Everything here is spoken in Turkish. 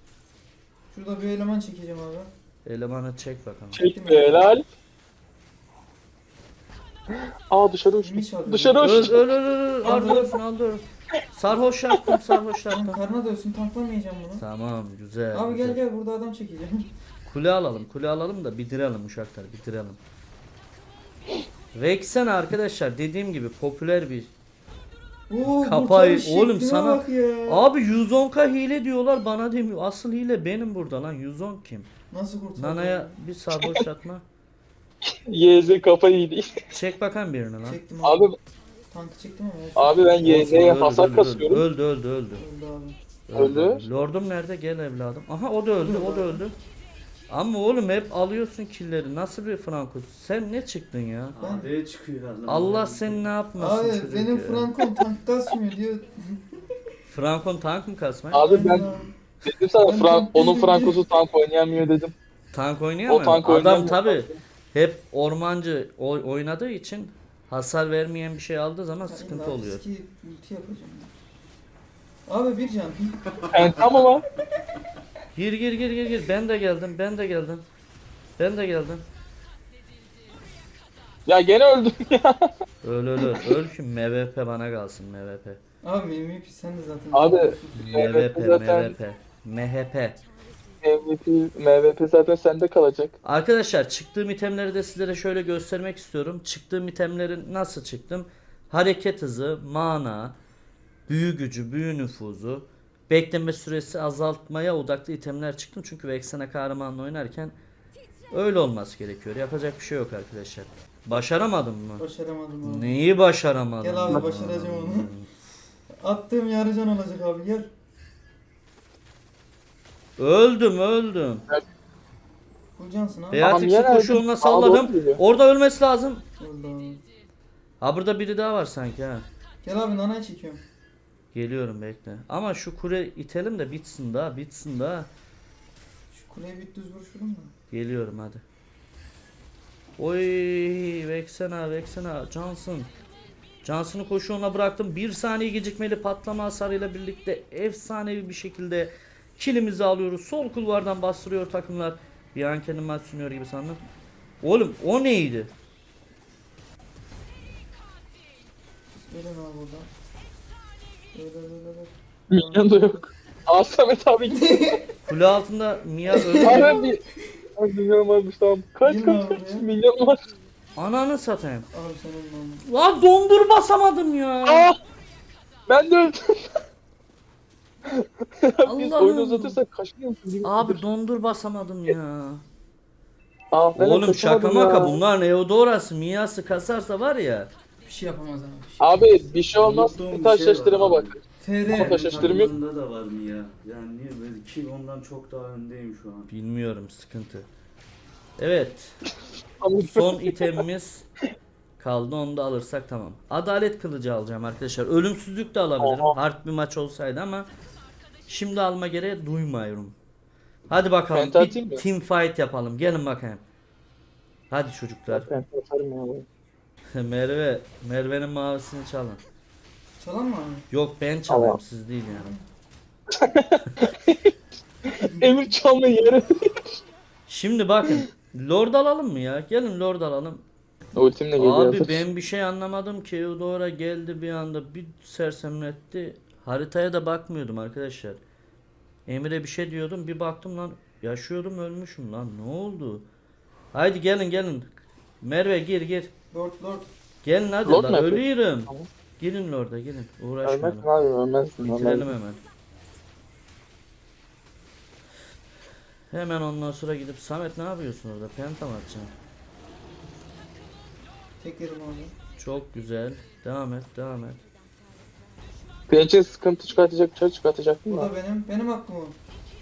Şurada bir eleman çekeceğim abi. Elemanı çek bakalım. Çek be helal. Aa dışarı çalıyor? Dışarı Öl uçtu. öl öl öl. Arda ölsün Arda öl. Sarhoş yaptım sarhoş yaptım. karnına dövsün tanklamayacağım bunu. Tamam güzel. Abi gel güzel. gel burada adam çekeceğim. Kule alalım kule alalım da bitirelim uşaklar bitirelim. Vexen arkadaşlar dediğim gibi popüler bir Oo, Kapayı- oğlum sana-. Abi 110k hile diyorlar bana demiyor. Asıl hile benim burada lan 110 kim? Nasıl kurtardı? Nana'ya bir sarhoş atma. YZ kafayı yedi. Çek bakan birini lan. Çektim abi. Abi Tankı çektim ama. abi ben YZ'ye öldü, hasar öldü, kasıyorum. Öldü öldü öldü. Öldü abi. Öldü. Lordum nerede? Gel evladım. Aha o da öldü o da öldü. Ama oğlum hep alıyorsun killeri. Nasıl bir Frankos? Sen ne çıktın ya? AD çıkıyor herhalde. Allah seni ne yapmasın Abi çocuk benim ya. Frankon tank kasmıyor diyor. Frankon tank mı kasmak? Abi ben dedim sana Ben Frank, tank onun değilim Frankosu tank oynayamıyor dedim. Tank oynuyor O mu? tank Adam oynayamıyor. tabi hep ormancı oy- oynadığı için hasar vermeyen bir şey aldığı zaman sıkıntı oluyor. riski ulti yapacağım. Abi bir can. Pentam ama Gir gir gir gir gir. Ben de geldim. Ben de geldim. Ben de geldim. ya gene öldüm ya. Öl öl öl. Öl ki MVP bana kalsın MVP. Abi MVP sen de zaten. Abi, MVP zaten- MVP. MHP. MVP, MVP zaten sende kalacak. Arkadaşlar çıktığım itemleri de sizlere şöyle göstermek istiyorum. Çıktığım itemlerin nasıl çıktım? Hareket hızı, mana, büyü gücü, büyü nüfuzu, bekleme süresi azaltmaya odaklı itemler çıktım. Çünkü Vexena kahramanla oynarken öyle olması gerekiyor. Yapacak bir şey yok arkadaşlar. Başaramadım mı? Başaramadım abi. Neyi başaramadım? Gel abi, başaracağım onu. Attığım yarıcan olacak abi gel. Öldüm öldüm. Vuracaksın abi. Beatrix'i koşu verdin? yoluna salladım. diyor. Orada ölmesi lazım. Öldü abi. Ha burada biri daha var sanki ha. Gel abi nanayı çekiyorum. Geliyorum bekle. Ama şu kule itelim de bitsin daha bitsin daha. Şu kuleye bir düz vuruş vurayım da. Geliyorum hadi. Oy Vexena Vexena Johnson. Johnson'ı koşu yoluna bıraktım. Bir saniye gecikmeli patlama hasarıyla birlikte efsanevi bir şekilde kilimizi alıyoruz. Sol kulvardan bastırıyor takımlar. Bir an kendim maç sunuyor gibi sandım. Oğlum o neydi? Gelin abi buradan. Minyon da yok. Aa Samet abi gitti. Kule altında Mia öldü. Abi bir... Ay milyon varmış tamam. Kaç Yine kaç abi kaç ya. milyon var. Ananı satayım. Abi sen ölmem. Lan dondur basamadım ya. Aa! Ben de öldüm. Biz Allah'ım. oyunu uzatırsak kaçmıyor musun? Abi dondur basamadım ya. Aa, ben de Oğlum şaka kaçamadım maka ya. bunlar Neodorası, Mia'sı kasarsa var ya. Bir şey yapamaz abi. Abi bir şey olmaz. Unuttuğum Bir bir şey var taştırıma abi. bak. FR. Şaştırmıyor. Takımında da var mı ya? Yani niye böyle ki ondan çok daha öndeyim şu an. Bilmiyorum sıkıntı. Evet son itemimiz kaldı onu da alırsak tamam. Adalet kılıcı alacağım arkadaşlar. Ölümsüzlük de alabilirim. Oha. Hard bir maç olsaydı ama şimdi alma gereği duymuyorum. Hadi bakalım Penta bir atayım mı? team fight yapalım. Gelin bakayım. Hadi çocuklar. Ben atarım ya. Merve, Merve'nin mavisini çalın. Çalan mı abi? Yok ben çalayım Tamam. siz değil yani. Emir çalma yeri. Şimdi bakın. Lord alalım mı ya? Gelin Lord alalım. Ultimle geliyor. Abi ben bir şey anlamadım ki Eudora geldi bir anda bir sersemletti. Haritaya da bakmıyordum arkadaşlar. Emre bir şey diyordum bir baktım lan yaşıyordum ölmüşüm lan ne oldu? Haydi gelin gelin. Merve gir gir. Lord Lord. Gelin hadi Lord lan ölüyorum. Tamam. Girin Lord'a girin. Ölmezsin Uğraşmayalım. abi ölmezsin. Bitirelim ölmezsin. hemen. Hemen ondan sonra gidip Samet ne yapıyorsun orada? Penta mı atacaksın? Tek yerim abi. Çok güzel. Devam et, devam et. Pençe sıkıntı çıkartacak, çay çıkartacaktım Bu da. da benim. Benim hakkım o.